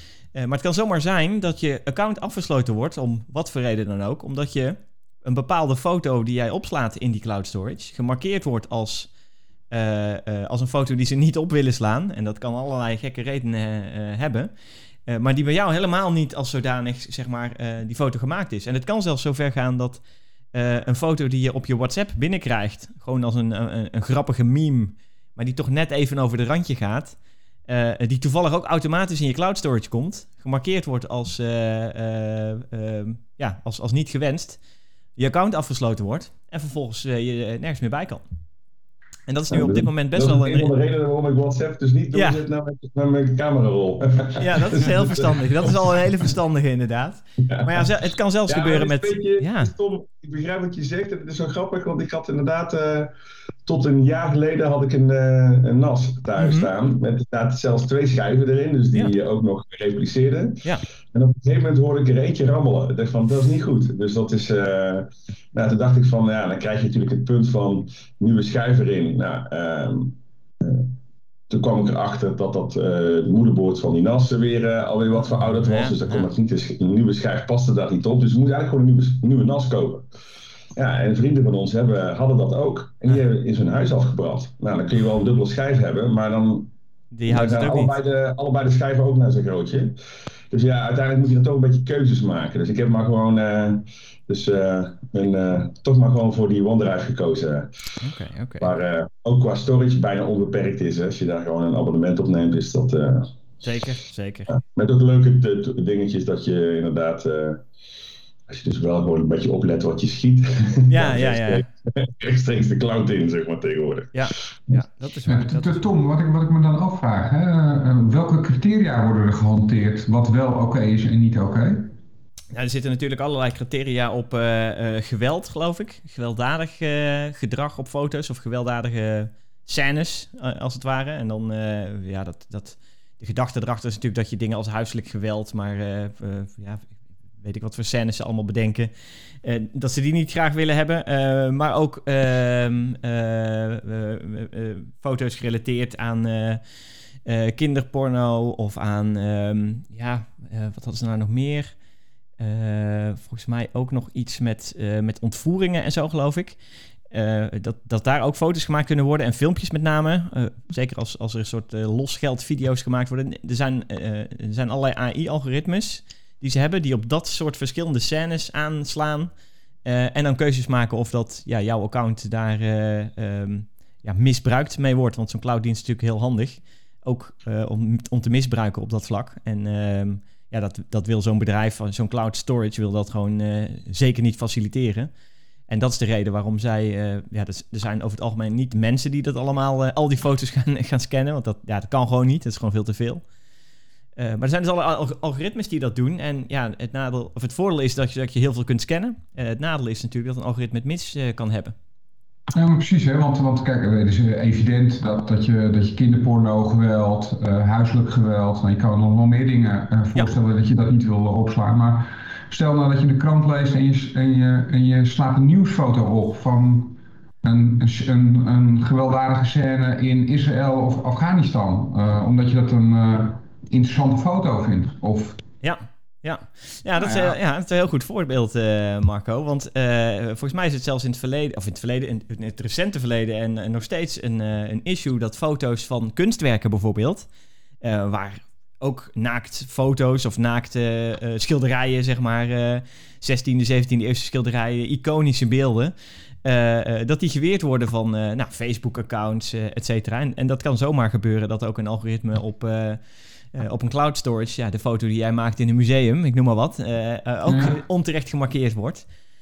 Maar het kan zomaar zijn dat je account afgesloten wordt, om wat voor reden dan ook, omdat je een bepaalde foto die jij opslaat in die cloud storage gemarkeerd wordt als, als een foto die ze niet op willen slaan. En dat kan allerlei gekke redenen hebben. maar die bij jou helemaal niet als zodanig, zeg maar, die foto gemaakt is. En het kan zelfs zover gaan dat een foto die je op je WhatsApp binnenkrijgt, gewoon als een, een, een grappige meme, maar die toch net even over de randje gaat. Uh, die toevallig ook automatisch in je cloud storage komt, gemarkeerd wordt als, uh, uh, ja, als, als niet gewenst, je account afgesloten wordt en vervolgens je nergens meer bij kan. En dat is nu op dit moment best dat wel een... van de redenen waarom ik WhatsApp dus niet doorzet ja. naar, mijn, naar mijn camerarol. Ja, dat is heel verstandig. Dat is al een hele verstandige inderdaad. Ja. Maar ja, het kan zelfs ja, gebeuren met... Beetje, ja. Tom, ik begrijp wat je zegt. Het is zo grappig, want ik had inderdaad... Uh, tot een jaar geleden had ik een, uh, een NAS thuis mm -hmm. staan. Met inderdaad zelfs twee schijven erin, dus die ja. ook nog repliceerden. Ja. En op een gegeven moment hoorde ik er eentje rammelen. Ik dacht van, dat is niet goed. Dus dat is... Uh, nou, toen dacht ik van, ja, dan krijg je natuurlijk het punt van nieuwe schijf erin. Nou, um, toen kwam ik erachter dat dat uh, het moederbord van die NAS weer uh, alweer wat verouderd was. Ja, dus dan kon ja. ik niet, een nieuwe schijf paste daar niet op. Dus ik moest eigenlijk gewoon een nieuwe, nieuwe NAS kopen. Ja, en vrienden van ons hebben, hadden dat ook. En die hebben in zijn huis afgebrand. Nou, dan kun je wel een dubbele schijf hebben, maar dan die houdt het ook allebei, niet. De, allebei de schijven ook naar zijn grootje. Dus ja, uiteindelijk moet je dan toch een beetje keuzes maken. Dus ik heb maar gewoon uh, dus, uh, een, uh, toch maar gewoon voor die OneDrive gekozen. Oké, okay, oké. Okay. Waar ook qua storage bijna onbeperkt is. Hè. Als je daar gewoon een abonnement op neemt, is dat... zeker, zeker. met ook leuke dingetjes dat je inderdaad als je dus wel gewoon een beetje oplet wat je schiet. Ja, ja, ja. Rechtstreeks de cloud in, zeg maar, tegenwoordig. Ja, ja dat is waar. Ja, Tom, wat ik, wat ik me dan afvraag, hè, welke criteria worden er gehanteerd wat wel oké okay is en niet oké? Okay? Ja, er zitten natuurlijk allerlei criteria op uh, uh, geweld, geloof ik. Gewelddadig uh, gedrag op foto's of gewelddadige scènes, als het ware. En dan, ja, dat... dat de gedachte erachter is natuurlijk dat je dingen als huiselijk geweld, maar uh, uh, ja, weet ik wat voor scènes ze allemaal bedenken. eh, dat ze die niet graag willen hebben. Eh, maar ook ehm, eh, foto's gerelateerd aan kinderporno of aan, ehm, ja, wat hadden ze nou nog meer? Volgens mij ook nog iets met, met ontvoeringen en zo, geloof ik. Dat, dat daar ook foto's gemaakt kunnen worden en filmpjes met name. Zeker als, als er een soort uh, losgeld video's gemaakt worden. Er zijn, er zijn allerlei AI-algoritmes die ze hebben... die op dat soort verschillende scènes aanslaan... Uh, en dan keuzes maken of dat ja, jouw account daar um, ja, misbruikt mee wordt. Want zo'n clouddienst is natuurlijk heel handig. Ook om, om te misbruiken op dat vlak. En ehm, ja, dat, dat wil zo'n bedrijf, zo'n cloud storage... wil dat gewoon zeker niet faciliteren... En dat is de reden waarom zij... Ja, er zijn over het algemeen niet mensen die dat allemaal... Al die foto's gaan, gaan scannen. Want dat, ja, dat kan gewoon niet. Dat is gewoon veel te veel. Uh, maar er zijn dus alle algoritmes die dat doen. En ja, het, nadeel, of het voordeel is dat je, dat je heel veel kunt scannen. het nadeel is natuurlijk dat een algoritme het mis kan hebben. Ja, precies, hè? Want, want kijk, het is evident dat, dat, je, dat je kinderporno, geweld, huiselijk geweld... Nou, je kan nog wel meer dingen voorstellen ja. dat je dat niet wil opslaan. Maar Stel nou dat je de krant leest en je, en je, en je slaat een nieuwsfoto op van een, een, een gewelddadige scène in Israël of Afghanistan. Omdat je dat een interessante foto vindt. Of... Ja, ja. Ja, dat, nou ja. Is, ja, dat is een heel goed voorbeeld, uh, Marco. Want volgens mij is het zelfs in het verleden, of in het verleden, in, het recente verleden en, en nog steeds een, een issue dat foto's van kunstwerken bijvoorbeeld, waar ook naakt foto's of naakte schilderijen, zeg maar, uh, 16e, 17e eeuwse schilderijen, iconische beelden, dat die geweerd worden van nou, Facebook-accounts, et cetera. En, en, dat kan zomaar gebeuren dat ook een algoritme op, op een cloud storage, ja, de foto die jij maakt in een museum, ik noem maar wat, ook ja. onterecht gemarkeerd wordt.